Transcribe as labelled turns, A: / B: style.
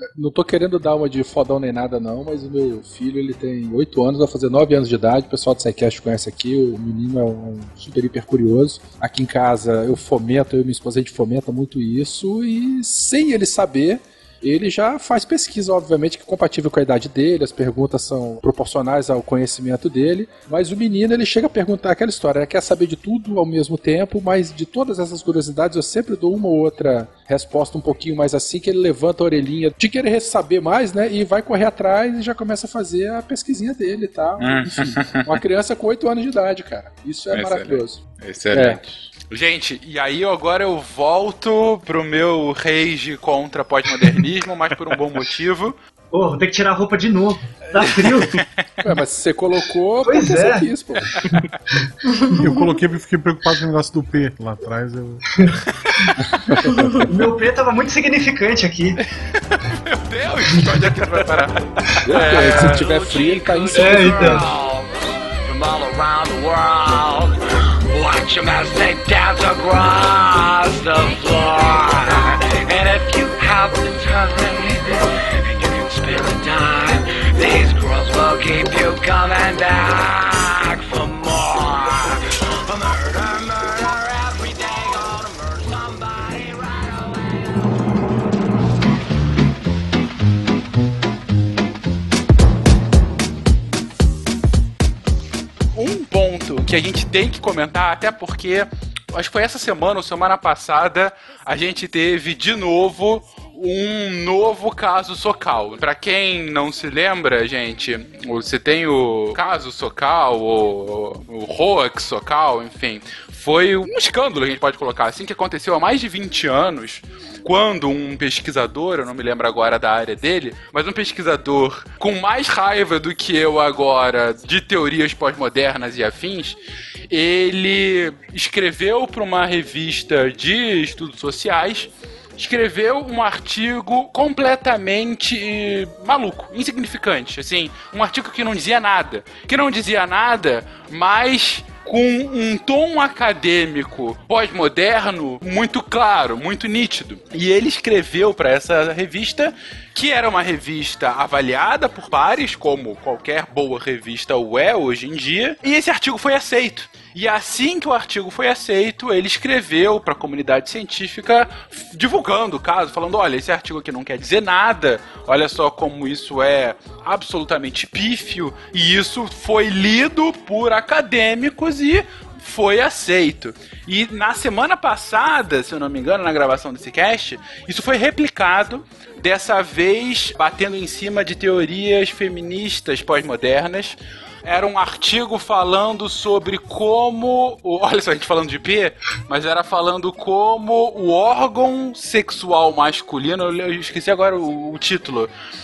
A: Não tô querendo dar uma de fodão nem nada não, mas o meu filho ele tem 8 anos, vai fazer 9 anos de idade, o pessoal do SciCast conhece aqui, o menino é um super hiper curioso. Aqui em casa eu fomento, eu e minha esposa a gente fomenta muito isso e sem ele saber, ele já faz pesquisa, obviamente, que é compatível com a idade dele, as perguntas são proporcionais ao conhecimento dele, mas o menino ele chega a perguntar aquela história, ele quer saber de tudo ao mesmo tempo, mas de todas essas curiosidades eu sempre dou uma ou outra resposta um pouquinho mais assim, que ele levanta a orelhinha de querer saber mais, né, e vai correr atrás e já começa a fazer a pesquisinha dele, tá? Enfim, uma criança com 8 anos de idade, cara. Isso é
B: Excelente.
A: maravilhoso.
B: Excelente. Gente, e aí agora eu volto pro meu rage contra pós-modernismo, mas por um bom motivo.
C: Pô, vou ter que tirar a roupa de novo. Tá frio.
A: Ué, mas se você colocou,
C: Pois é.
A: você quis, pô.
D: Eu coloquei porque fiquei preocupado com o negócio do P lá atrás. Eu...
C: o meu P tava muito significante aqui.
B: Meu Deus, onde é que tu vai parar?
A: É, se tiver frio, ele tá em cima.
C: É, então.
E: From all around the world. Watch them as they dance across the floor. And if you have the time, and you can spare a dime, these girls will keep you coming back
B: que a gente tem que comentar, até porque acho que foi essa semana ou semana passada, a gente teve de novo um novo caso Socal. Pra quem não se lembra, gente, você tem o caso Socal, ou o Hoax Socal, enfim, foi um escândalo, a gente pode colocar assim, que aconteceu há mais de 20 anos, quando um pesquisador, eu não me lembro agora da área dele, mas um pesquisador com mais raiva do que eu agora de teorias pós-modernas e afins, ele escreveu para uma revista de estudos sociais escreveu um artigo completamente maluco, insignificante, assim, um artigo que não dizia nada, que não dizia nada, mas com um tom acadêmico pós-moderno muito claro, muito nítido. E ele escreveu para essa revista que era uma revista avaliada por pares, como qualquer boa revista o é hoje em dia, e esse artigo foi aceito. E assim que o artigo foi aceito, ele escreveu para a comunidade científica divulgando o caso, falando: olha, esse artigo aqui não quer dizer nada, olha só como isso é absolutamente pífio, e isso foi lido por acadêmicos e foi aceito. E na semana passada, se eu não me engano, na gravação desse cast, isso foi replicado, dessa vez batendo em cima de teorias feministas pós-modernas. Era um artigo falando sobre como. Olha só, a gente falando de P, mas era falando como o órgão sexual masculino. Eu esqueci agora o, o título.